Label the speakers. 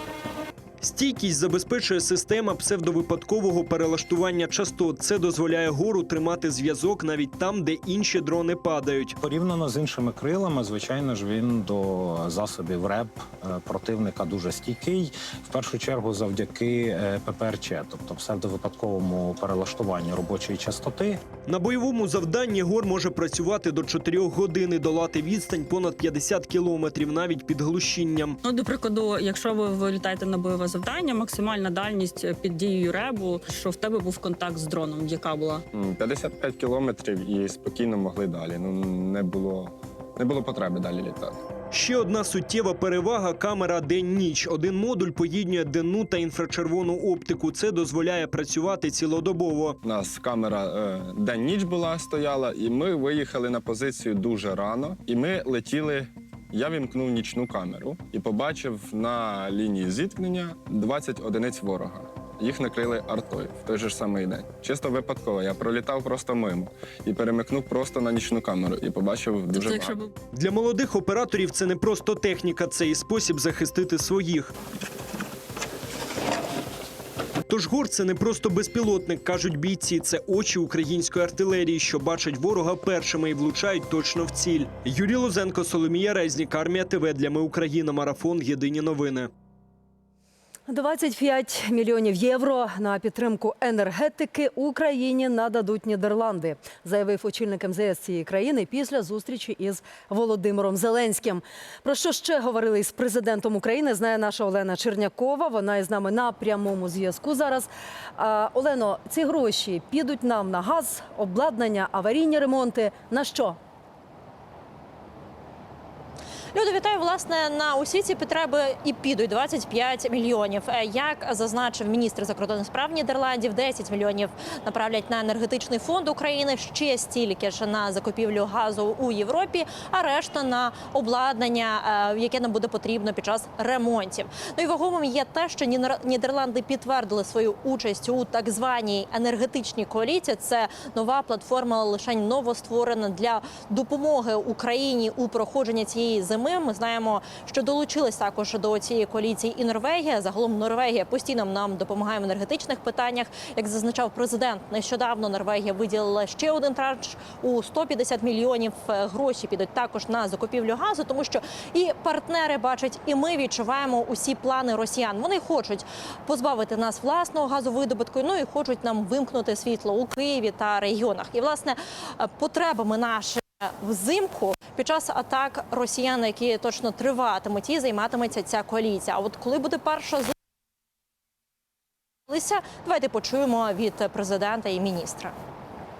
Speaker 1: Стійкість забезпечує система псевдовипадкового перелаштування частот. Це дозволяє гору тримати зв'язок навіть там, де інші дрони падають.
Speaker 2: Порівняно з іншими крилами, звичайно ж, він до засобів РЕП е, противника дуже стійкий. В першу чергу завдяки е, ППРЧ, тобто псевдовипадковому перелаштуванню робочої частоти.
Speaker 1: На бойовому завданні гор може працювати до 4 годин і долати відстань понад 50 кілометрів навіть під глушінням.
Speaker 3: Ну, до прикладу, якщо ви вилітаєте на бойове завдання, максимальна дальність під дією ребу, що в тебе був контакт з дроном, яка була?
Speaker 4: М, 55 кілометрів і спокійно могли далі. Ну не було, не було потреби далі літати.
Speaker 1: Ще одна суттєва перевага камера день-ніч. Один модуль поєднує денну та інфрачервону оптику. Це дозволяє працювати цілодобово.
Speaker 4: У нас камера е, день-ніч була стояла, і ми виїхали на позицію дуже рано. І ми летіли. Я вімкнув нічну камеру і побачив на лінії зіткнення 20 одиниць ворога. Їх накрили артою в той же ж самий день. Чисто випадково. Я пролітав просто мимо і перемикнув просто на нічну камеру і побачив дуже
Speaker 3: Тобто,
Speaker 4: багато.
Speaker 1: Для молодих операторів це не просто техніка, це і спосіб захистити своїх. Тож гор це не просто безпілотник, кажуть бійці. Це очі української артилерії, що бачать ворога першими і влучають точно в ціль. Юрій Лозенко, Соломія Резнік, Армія ТВ для Ми Україна. Марафон. Єдині новини.
Speaker 5: 25 мільйонів євро на підтримку енергетики Україні нададуть Нідерланди, заявив очільник МЗС цієї країни після зустрічі із Володимиром Зеленським. Про що ще говорили із президентом України? Знає наша Олена Чернякова. Вона із нами на прямому зв'язку зараз. Олено, ці гроші підуть нам на газ, обладнання, аварійні ремонти. На що?
Speaker 6: Люди, вітаю. Власне, на усі ці потреби і підуть 25 мільйонів. Е, Як зазначив міністр закордонних справ Нідерландів, 10 мільйонів направлять на енергетичний фонд України, ще стільки ж на закупівлю газу у Європі, а решта на обладнання, е, яке нам буде потрібно під час ремонтів. Ну і вагомим є те, що Нідер- Нідерланди підтвердили свою участь у так званій енергетичній коаліції. Це нова платформа, лише новостворена для допомоги Україні у проходженні цієї зими. Ми знаємо, що долучилась також до цієї коаліції і Норвегія. Загалом Норвегія постійно нам допомагає в енергетичних питаннях. Як зазначав президент, нещодавно Норвегія виділила ще один транш у 150 мільйонів Е, гроші. Підуть також на закупівлю газу, тому що і партнери бачать, і ми відчуваємо усі плани росіян. Вони хочуть позбавити нас власного газовидобутку, ну і хочуть нам вимкнути світло у Києві та регіонах. І власне е, потребами наші взимку під час атак росіян, які точно триватимуть, і займатиметься ця коаліція. А от коли буде перша зустріч, давайте почуємо від президента і міністра.